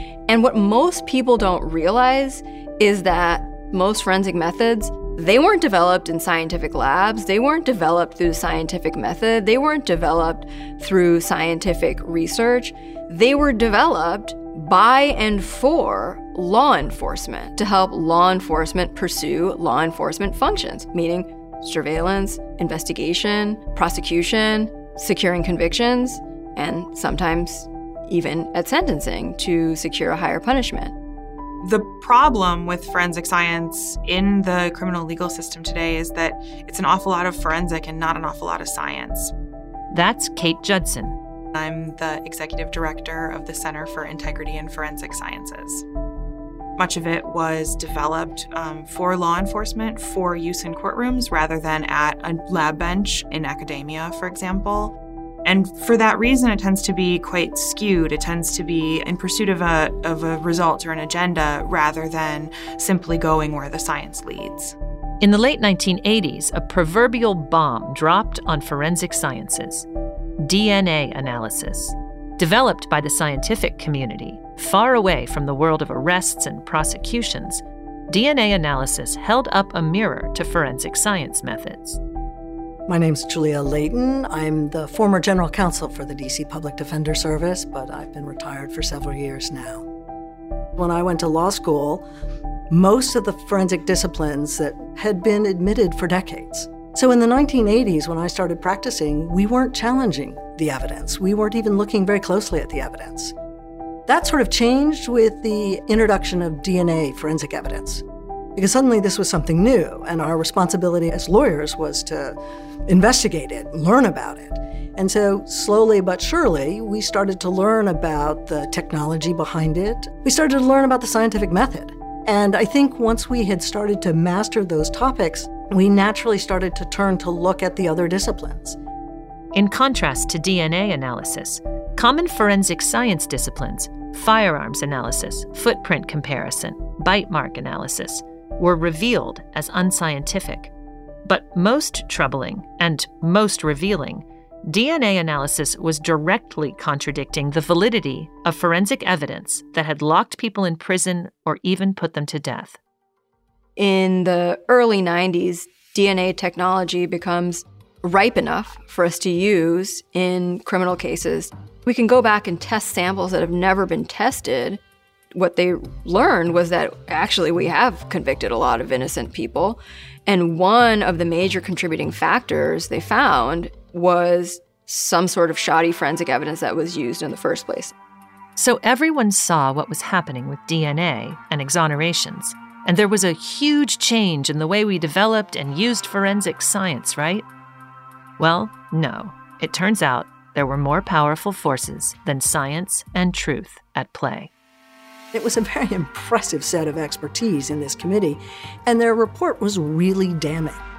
And what most people don't realize is that most forensic methods, they weren't developed in scientific labs, they weren't developed through scientific method, they weren't developed through scientific research. They were developed by and for law enforcement to help law enforcement pursue law enforcement functions, meaning surveillance, investigation, prosecution, securing convictions and sometimes even at sentencing to secure a higher punishment. The problem with forensic science in the criminal legal system today is that it's an awful lot of forensic and not an awful lot of science. That's Kate Judson. I'm the executive director of the Center for Integrity in Forensic Sciences. Much of it was developed um, for law enforcement for use in courtrooms rather than at a lab bench in academia, for example. And for that reason, it tends to be quite skewed. It tends to be in pursuit of a, of a result or an agenda rather than simply going where the science leads. In the late 1980s, a proverbial bomb dropped on forensic sciences DNA analysis. Developed by the scientific community, far away from the world of arrests and prosecutions, DNA analysis held up a mirror to forensic science methods. My name's Julia Leighton. I'm the former general counsel for the DC Public Defender Service, but I've been retired for several years now. When I went to law school, most of the forensic disciplines that had been admitted for decades. So in the 1980s, when I started practicing, we weren't challenging the evidence. We weren't even looking very closely at the evidence. That sort of changed with the introduction of DNA forensic evidence because suddenly this was something new, and our responsibility as lawyers was to investigate it, learn about it. And so, slowly but surely, we started to learn about the technology behind it. We started to learn about the scientific method. And I think once we had started to master those topics, we naturally started to turn to look at the other disciplines. In contrast to DNA analysis, common forensic science disciplines, firearms analysis, footprint comparison, bite mark analysis, were revealed as unscientific. But most troubling and most revealing, DNA analysis was directly contradicting the validity of forensic evidence that had locked people in prison or even put them to death. In the early 90s, DNA technology becomes ripe enough for us to use in criminal cases. We can go back and test samples that have never been tested what they learned was that actually we have convicted a lot of innocent people. And one of the major contributing factors they found was some sort of shoddy forensic evidence that was used in the first place. So everyone saw what was happening with DNA and exonerations. And there was a huge change in the way we developed and used forensic science, right? Well, no. It turns out there were more powerful forces than science and truth at play. It was a very impressive set of expertise in this committee, and their report was really damning.